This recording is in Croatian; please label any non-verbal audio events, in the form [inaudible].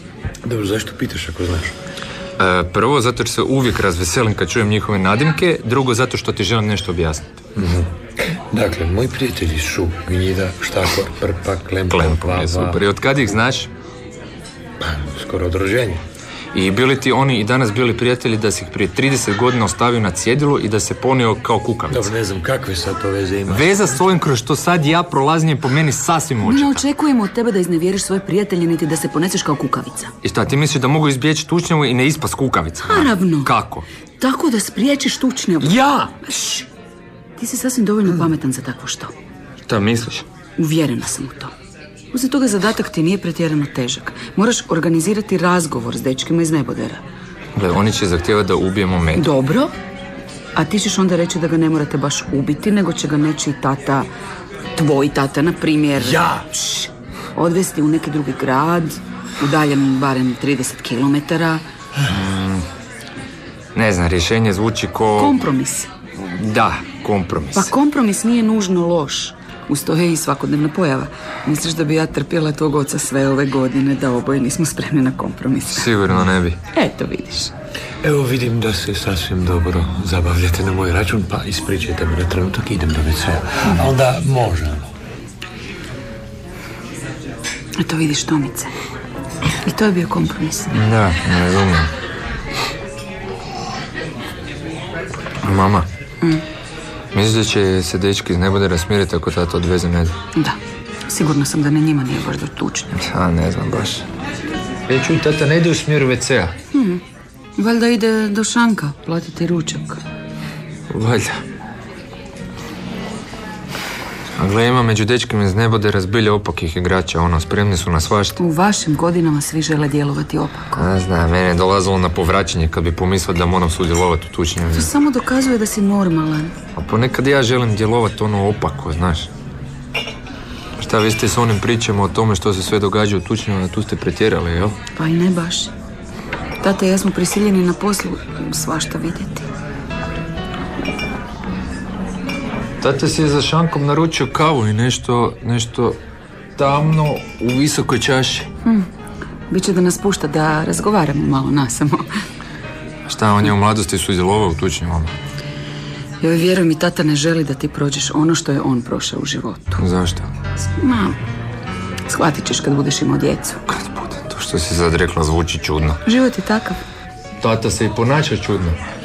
Dobro, zašto pitaš ako znaš? E, prvo, zato jer se uvijek razveselim kad čujem njihove nadimke, drugo, zato što ti želim nešto objasniti. Dakle, moji prijatelji su Gnjida, Štakor, Prpa, Klempa, Klempo mi Vava, je super. I od kad ih znaš? skoro od rođenja. I bili ti oni i danas bili prijatelji da si ih prije 30 godina ostavio na cjedilu i da se ponio kao kukavica. Dobro, ne znam kakve sad to veze ima. Veza s ovim kroz što sad ja prolazim je po meni sasvim Ne očita. očekujemo od tebe da iznevjeriš svoje prijatelje niti da se poneseš kao kukavica. I šta, ti misliš da mogu izbjeći tučnjavu i ne ispast kukavica? Naravno. Kako? Tako da spriječiš tučnjavu. Ja! Šš! Ti si sasvim dovoljno pametan za takvo što. Šta misliš? Uvjerena sam u to. Osim toga, zadatak ti nije pretjerano težak. Moraš organizirati razgovor s dečkima iz nebodera. Gle, oni će zahtijevati da ubijemo mene. Dobro, a ti ćeš onda reći da ga ne morate baš ubiti, nego će ga nečiji tata, tvoj tata, na primjer... Ja! Šš, odvesti u neki drugi grad, udaljen barem 30 km. Ne znam, rješenje zvuči ko... Kompromis. Da, kompromis. Pa kompromis nije nužno loš. Uz to je i svakodnevna pojava. Misliš da bi ja trpjela tvog oca sve ove godine da oboje nismo spremni na kompromis? Sigurno ne bi. Eto vidiš. Evo vidim da se sasvim dobro zabavljate na moj račun, pa ispričajte me na trenutak, idem do WC-a. A Onda možemo. Eto vidiš Tomice. I to je bio kompromis. Da, ne razumijem. Mama, misliš da će se dečki iz nebodera smiriti ako tata odveze mene? Da. Sigurno sam da na njima nije baš do tučnja. A, ne znam baš. E, čuj, tata ne ide u smjeru WC-a. Valjda ide do šanka platiti ručak. Valjda. A gle, ima među dečkima iz nebodera zbilje opakih igrača, ono, spremni su na svašta. U vašim godinama svi žele djelovati opako. Ne znam, mene je dolazilo na povraćanje kad bi pomislio da moram sudjelovati u tučnjavi. To samo dokazuje da si normalan. A ponekad ja želim djelovati ono opako, znaš. Šta vi ste s onim pričama o tome što se sve događa u tučnjama, tu ste pretjerali, jel? Pa i ne baš. Tata i ja smo prisiljeni na poslu svašta vidjeti. Tata si je za šankom naručio kavu i nešto, nešto tamno u visokoj čaši. Biće da nas pušta da razgovaramo malo nasamo. [laughs] Šta, on je u mladosti sudjelovao u tučnjavama? Joj, vjeruj mi, tata ne želi da ti prođeš ono što je on prošao u životu. Zašto? Ma, shvatit ćeš kad budeš imao djecu. Kad budem, to što si sad rekla zvuči čudno. Život je takav. Tata se i ponaša čudno.